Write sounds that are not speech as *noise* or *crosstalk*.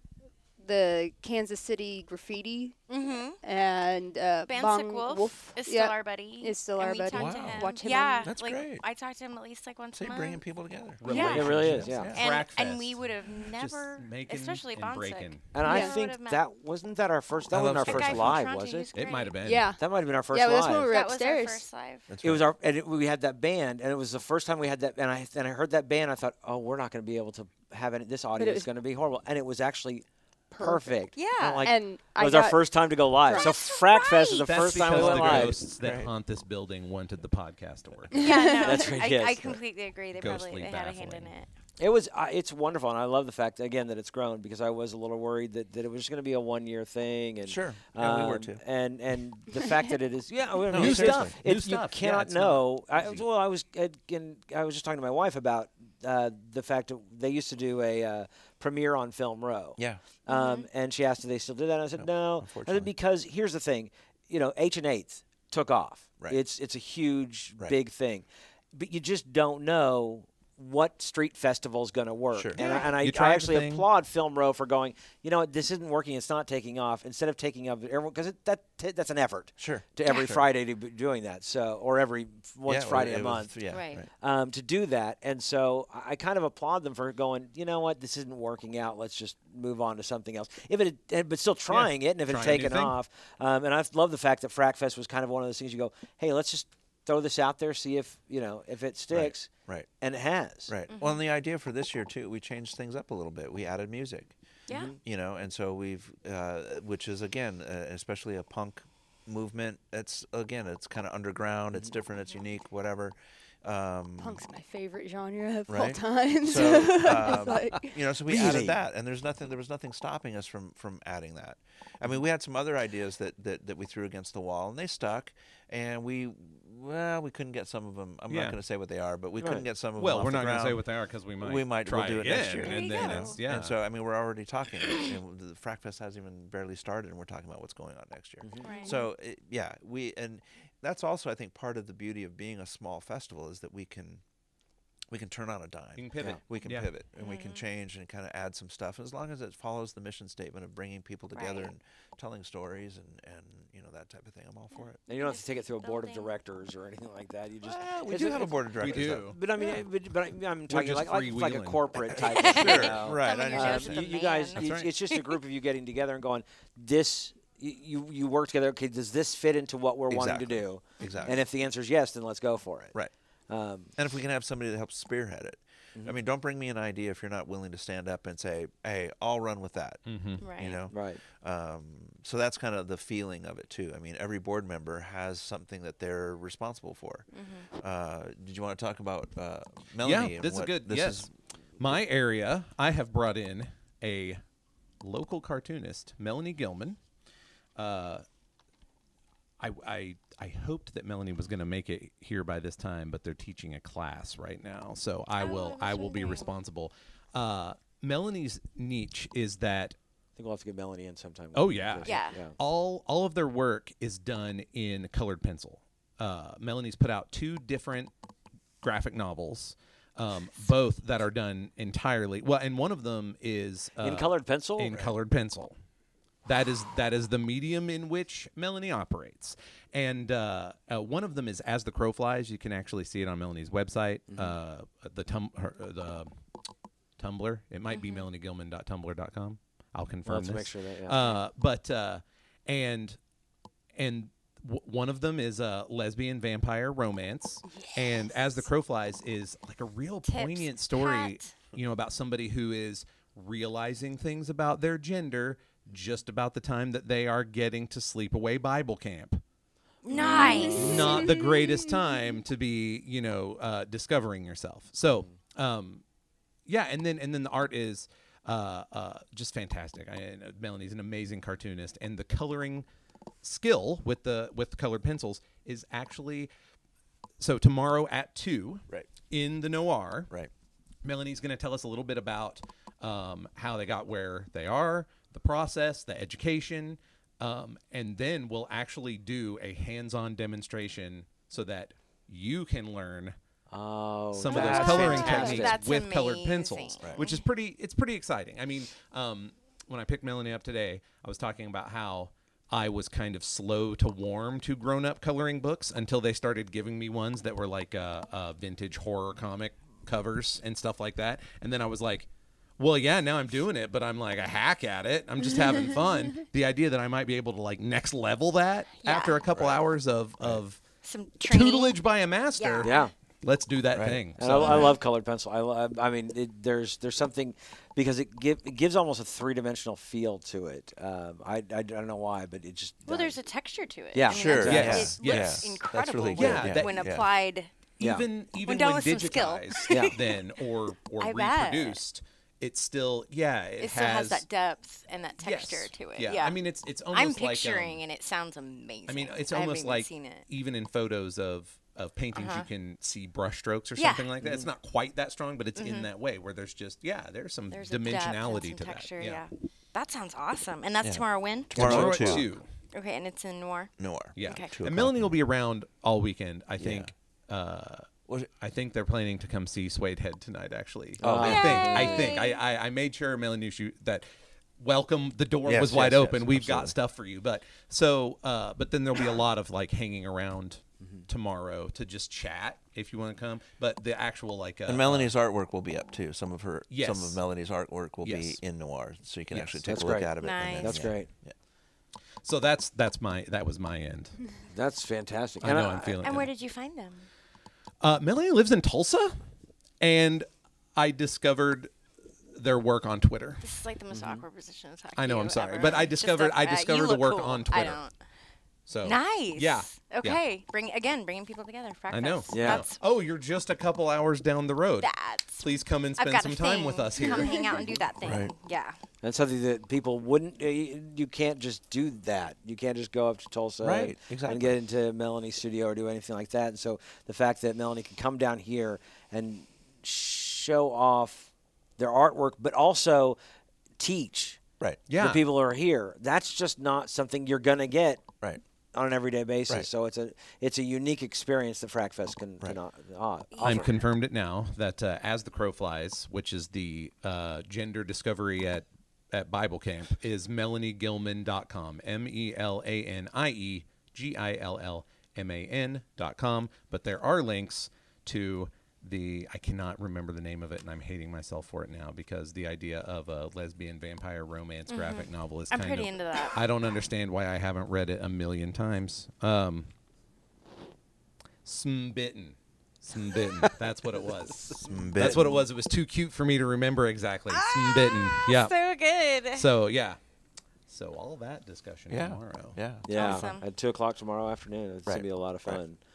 the Kansas City graffiti Mm-hmm. and uh, Bansick Bong Wolf, is still yeah. our buddy. Is still and our we buddy. talked to Wow. him. Watch him yeah, on- That's like, great. I talked to him at least like once See, a month. bringing people together. Yeah. It really is, Relationships, yeah. and, and Frackfest. we would have never, making especially and Bonsick. breaking. And Yeah. I I would've think met- that wasn't that our first. That I wasn't our love The first guy from live, Toronto, was he was it? It great. might have been. Yeah. That might have been our first. yeah, but that's live. when we were That was our upstairs. first *laughs* live. That's It was right. our and it, we had that band and it was the first time we had that and I and I heard that band I thought oh we're not going to be able to have any, this audio is was- going to be horrible and it was actually perfect, Yeah. I'm like, And it I was our got- first time to go live so That's Frack Fest is the right. That's first because time we the went live ghosts that Right. haunt this building wanted the podcast to *laughs* work. Yeah, no, That's right, I, I yes. completely agree. They Ghostly probably they had a hand in baffling. it. it was uh, it's wonderful and I love the fact again that it's grown because I was a little worried that, that it was going to be a one year thing and Sure. Yeah, we were um, too. and and the fact that it is yeah well, No, new seriously. stuff New It's- you stuff. Yeah, cannot it's not know I, easy. well I was again I was just talking to my wife about uh, the fact that they used to do a uh, premiere on Film Row Yeah. Um, And she asked, "Do they still do that?" And I said, "No." I said, unfortunately. because here's the thing, you know, H and Eighth took off. Right. It's it's a huge, Right. big thing, but you just don't know what street festival's going to work. Sure. And, I, and I, You tried I the actually thing. applaud Film Row for going. You know, what, this isn't working. It's not taking off. Instead of taking up everyone, because that t- that's an effort. Sure. To every Friday to be doing that. So or every once Yeah, or Friday it a was- month yeah. Right. um, to do that. And so I I kind of applaud them for going, you know what, this isn't working out. Let's just move on to something else. If it had, but still trying it and if it had trying a new taken thing. off. Um, and I love the fact that Frack Fest was kind of one of those things you go, hey, let's just throw this out there, see if, you know, if it sticks. right. And it has. Right. Mm-hmm. Well, and the idea for this year too, we changed things up a little bit. We added music. Yeah. Mm-hmm. You know, and so we've, uh, which is again, uh, especially a punk movement. It's again, it's kind of underground. Mm-hmm. It's different. It's unique. Whatever. Um, Punk's my favorite genre of all Right. time. *laughs* So, So, um, it's like, you know, so we Really? added that, and there's nothing. There was nothing stopping us from from adding that. I mean, we had some other ideas that that, that we threw against the wall, and they stuck. And we, well, we couldn't get some of them. I'm Yeah. not going to say what they are, but we Right. couldn't get some of Well, them. we're not going gonna to say what they are because we might we might try we'll do it again, next year. There and you then go. it's- yeah. And so I mean, we're already talking. and the Frackfest hasn't even barely started, and we're talking about what's going on next year. Mm-hmm. Right. So it, yeah, we and that's also I think part of the beauty of being a small festival is that we can we can turn on a dime. You can pivot. Yeah. We can Yeah. pivot and we can change and kind of add some stuff as long as it follows the mission statement of bringing people together Right. and telling stories and, and you know that type of thing. I'm all for it. And you don't have to take it through a board of Building. directors or anything like that. You just Well, we it's do have a it's- board of We directors. though. do. But I mean, Yeah. but, but I- I'm talking just like like, like a freewheeling. corporate *laughs* type. of *laughs* thing, you *laughs* Sure, know? right. Someone who I know what Um, you're knows you, saying. the you guys, man. it's, right. it's just *laughs* a group of you getting together and going, this. You you- you work together. Okay, does this fit into what we're wanting to Exactly. do? Exactly. And if the answer is yes, then let's go for it. Right. Um, And if we can have somebody that helps spearhead it. Mm-hmm. I mean, don't bring me an idea if you're not willing to stand up and say, "Hey, I'll run with that." Mm-hmm. Right. You know. right. Um, so that's kind of the feeling of it too. I mean, every board member has something that they're responsible for. Uh, did you want to talk about uh, Melanie? Mm-hmm. yeah, and this is what good. This yes, is my area. I have brought in a local cartoonist, Melanie Gilman. Uh, I, I I hoped that Melanie was going to make it here by this time, but they're teaching a class right now, so I will that's I will be amazing. responsible. Uh, Melanie's niche is that I think we'll have to get Melanie in sometime. Oh yeah. Yeah. All all of their work is done in colored pencil. Uh, Melanie's put out two different graphic novels, um, both that are done entirely well, and one of them is uh, In colored pencil? In colored pencil. That is that is the medium in which Melanie operates, and uh, uh, one of them is as the crow flies. You can actually see it on Melanie's website, Mm-hmm. uh, the tum- her, uh, the Tumblr. It might be melaniegilman.tumblr.com. I'll confirm Mm-hmm. have to this. make sure that- yeah. Uh, but uh, and and w- one of them is a lesbian vampire romance, and as the crow flies is like a real Tips. poignant story Hat. you know, about somebody who is realizing things about their gender just about the time that they are getting to sleepaway Bible camp. Mm-hmm. Nice. Not the greatest time to be, you know, uh, discovering yourself. So, Mm. um, yeah, and then and then the art is uh, uh, just fantastic. I, and uh, Melanie's an amazing cartoonist, and the coloring skill with the with colored pencils is actually so tomorrow at two Right. in the noir right. Melanie's going to tell us a little bit about um, how they got where they are, the process, the education, um, and then we'll actually do a hands on demonstration so that you can learn Oh, some of those that's coloring fantastic. techniques That's with colored pencils, amazing. Right. which is pretty. It's pretty exciting. I mean, um, when I picked Melanie up today, I was talking about how I was kind of slow to warm to grown-up coloring books until they started giving me ones that were like uh, uh, vintage horror comic covers and stuff like that, and then I was like. Well, yeah, now I'm doing it, but I'm like a hack at it. I'm just having *laughs* fun. the idea that I might be able to like next level that Yeah. after a couple hours of of Some training. tutelage by a master. Yeah. Let's do that thing. And I, I love colored pencil. I, lo- I mean, it, there's there's something because it, give, it gives almost a three dimensional feel to it. Um, I, I, don't know why, but it just Well, there's a texture to it. Yeah. I mean, Sure. that's- Yes. It looks Yes. That's incredible really when, good. Yeah, that- when yeah. applied. Yeah. even even done when with some skill. digitized *laughs* Yeah. then or or I bet. reproduced it still yeah it, It, still has that depth and that yes. texture to it. yeah. Yeah. i mean it's it's almost I'm like, um, picturing and it sounds amazing. i mean it's I haven't almost even like seen it. Uh-huh. even in photos of of paintings you can see brush strokes or Yeah. Mm-hmm. something like that Mm-hmm. it's not quite that strong but it's in that way where there's just yeah there's some There's a depth dimensionality and to some texture. that Yeah. That sounds awesome. And that's tomorrow when? Tomorrow Tomorrow at at two. two. Okay, and it's in noir. Noir. Yeah. Okay. Two And o'clock. Melanie will be around all weekend. I think. Uh, Was it- I think they're planning to come see Suede Head tonight. Actually. Oh. I think. I think. I, I, I made sure Melanie knew she- that. Welcome. The door Yes, was wide yes, open. yes, We've absolutely. got stuff for you. But so, uh, but then there'll be a lot of like hanging around Mm-hmm. tomorrow to just chat if you want to come. But the actual like uh, And Melanie's artwork will be up too. Some of her, some Yes. of Melanie's artwork will Yes. be in noir, so you can Yes. actually take That's a look great. out of it. and then- Nice. that's yeah. great. uh, so that's that's my that was my *laughs* end. That's fantastic. I And know I'm feeling. And it. where did you find them? Uh, Melanie lives in Tulsa, and I discovered their work on Twitter. This is like the most awkward position to talk Mm-hmm. I know, to I'm you sorry, ever. but I Just discovered- a- I uh, you discovered the look work cool. on I Twitter. don't. So Nice. Yeah. yeah. Okay. Bring again, bringing people together. Frack I know. Fest. Yeah. That's Oh, you're just a couple hours down the road. that's. Please come and I've spend got some a time thing. with us *laughs* here. Come hang out and do that thing. Right. Yeah. That's something that people wouldn't. uh, y- You can't just do that. You can't just go up to Tulsa Right, and, exactly. and get into Melanie's studio or do anything like that. And so the fact that Melanie can come down here and show off their artwork, but also teach Right. Yeah. the people who are here. That's just not something you're gonna get Right. on an everyday basis. Right. So it's a it's a unique experience that Frack Fest can, can o- o- I'm offer. confirmed it now that uh, As the Crow Flies, which is the uh, gender discovery at at Bible camp, is melaniegilman.com. M E L A N I E G I L L M A N.com. But there are links to the I cannot remember the name of it, and I'm hating myself for it now because the idea of a lesbian vampire romance graphic novel is Mm-hmm. I'm kind pretty of into that. I don't understand why I haven't read it a million times. Um, Smbitten. Smbitten. *laughs* That's what it was. That's what it was. It was too cute for me to remember exactly. Ah, Smbitten. Yeah. So good. So, yeah. So, all that discussion Yeah. tomorrow. Yeah. yeah, Awesome. at two o'clock tomorrow afternoon. It's gonna Right. be a lot of fun. Right.